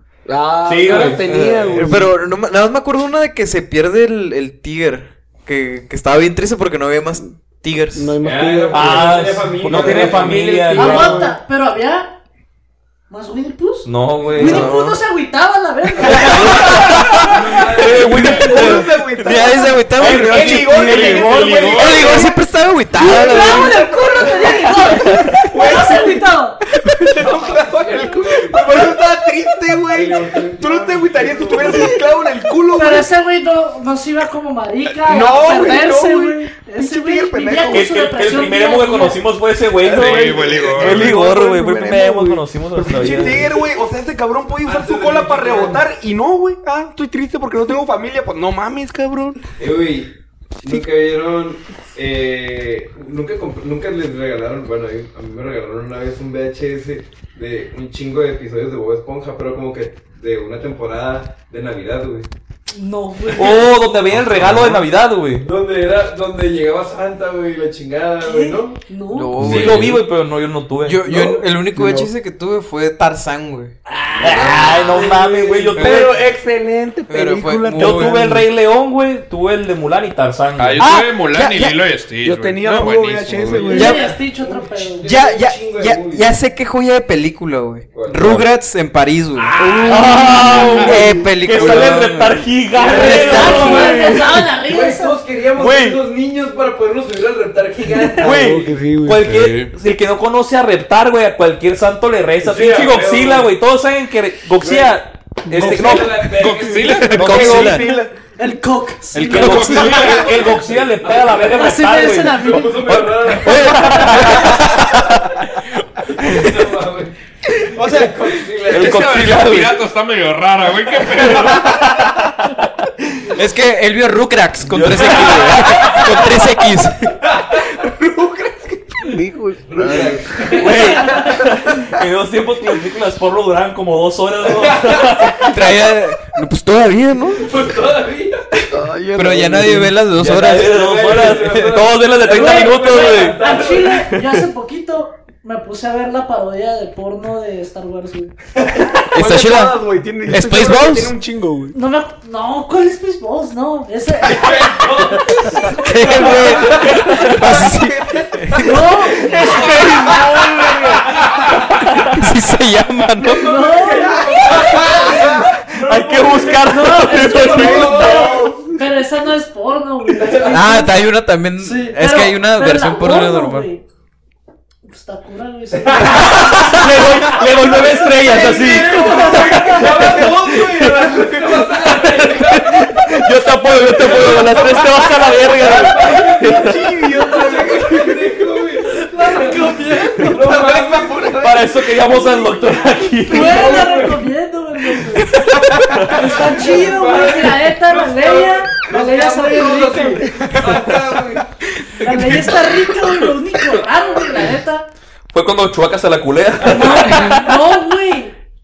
Ah, Sí, no güey. las tenía, Eh, güey. Pero no me- nada más me acuerdo una de que se pierde el, el tigre. Que, que estaba bien triste porque no había más tigres. No hay más Ya, que- Ah, no tenía familia, no tiene güey. familia. güey. Aguanta, pero había más Winnie Pooh. No, güey. Winnie no. Pooh no se agüitaba, la verga. Eh, Winnie Pooh. Ya es agüitado. Ay, El Richie, Igor el Igor, el Igor. siempre estaba agüitado. la ¡Clavo en verdad. el curro te dije! ¡No, no se agüitaba! Por eso estaba triste, güey. Ay, Tú no te agüitarías si tuvieras un clavo en el culo, Pero güey. ese güey no, no se iba como marica. No, güey, a no, perderse, güey. güey. Pinche Ese güey tigre vivía pendejo. con El, su el- el depresión. primer día a emo que día. conocimos fue ese güey, ¿no, Sí, güey. fue el Igor. El Igor, güey. Fue el El primer emo que güey. conocimos. en nuestra Pinche vida. tigre, güey. O sea, este cabrón puede usar su cola para rebotar y no, güey. Ah, estoy triste porque no tengo familia. Pues no mames, cabrón. Eh, güey, nunca vieron. Eh, nunca, comp- nunca les regalaron. Bueno, a mí a mí me regalaron una vez un VHS de un chingo de episodios de Bob Esponja, pero como que de una temporada de Navidad, güey. No, güey. Oh, donde había el regalo de Navidad, güey. Donde era, donde llegaba Santa, güey, la chingada, güey, ¿no? ¿Qué? No. No, Sí güey. lo vi, güey, pero no, yo no tuve. Yo, yo, No. el único No. VHS que tuve fue Tarzán, güey. Ay, no mames, güey. Yo tuve, Pero excelente Pero fue película. muy yo bueno. tuve el Rey León, güey. Tuve el de Mulan y Tarzán. Ah, güey. yo Ah, tuve Mulan ya, y ya. Lilo y Stitch. Yo güey. tenía Era uno buenísimo, VHS, güey. Ya Ya- habías dicho otro pedo. Ya, ya, Un chingo de ya, movies. ya sé qué joya de película, güey. ¿Cuál? Rugrats en París, güey. Ah, ¡Qué Que película! sale el reptar gigante, Reptar ¿no, güey? güey. Empezaban a reír. Güey, todos queríamos Güey. ser los niños para podernos subir al reptar gigante. Claro que sí, Güey, güey. cualquier, el que no conoce a reptar, güey, a cualquier santo le reza. Sí, Pinche a huevo, Goxila, güey. güey, todos saben que re- Goxila, este, no, Godzilla, la verga, ¿Godzilla? güey. no, Godzilla. Godzilla. El cox. El que Godzilla, el Godzilla le pega la verga a Así me reptar, dicen a güey. mí. Vamos a mejorar. No mames. O sea, Godzilla. El Esta Godzilla, versión güey. pirata está medio rara, güey. Qué pedo. Es que él vio Rugrats con 3X, güey. Con 3X. dijo. En dos tiempos que las películas porno duran como dos horas, ¿no? Traía. No, pues todavía, ¿no? Pues todavía. Pero ya nadie ve las de dos Ya horas. nadie ve las de dos horas. Todos ven las de 30 Güey, minutos, güey. Al chile, yo hace poquito me puse a ver la parodia de porno de Star Wars, güey. Está chila. ¿Spaceballs? Tiene un chingo, güey. No me. ac- No, ¿cuál es Spaceballs? No, ese. ¿Qué, güey? Así No, sí se llama, ¿no? no. Hay que buscarlo. Es que no, pero esa no es porno, güey. Ah, hay una también. Sí, es pero- que hay una pero versión la porno porno, normal. güey. Pues Está cura, güey. sí. Pero Le doy, le doy nueve estrellas así. Yo te apoyo, yo te apoyo. Con las tres te vas a la verga. La recomiendo. Para eso queríamos al doctor aquí. Güey, la recomiendo, güey. pues. Está chido, güey. La neta, la leya. La leya está bien rica. La leya está rica, güey. Lo único raro, güey, la neta. Fue cuando Chuaca se la culea. No, güey.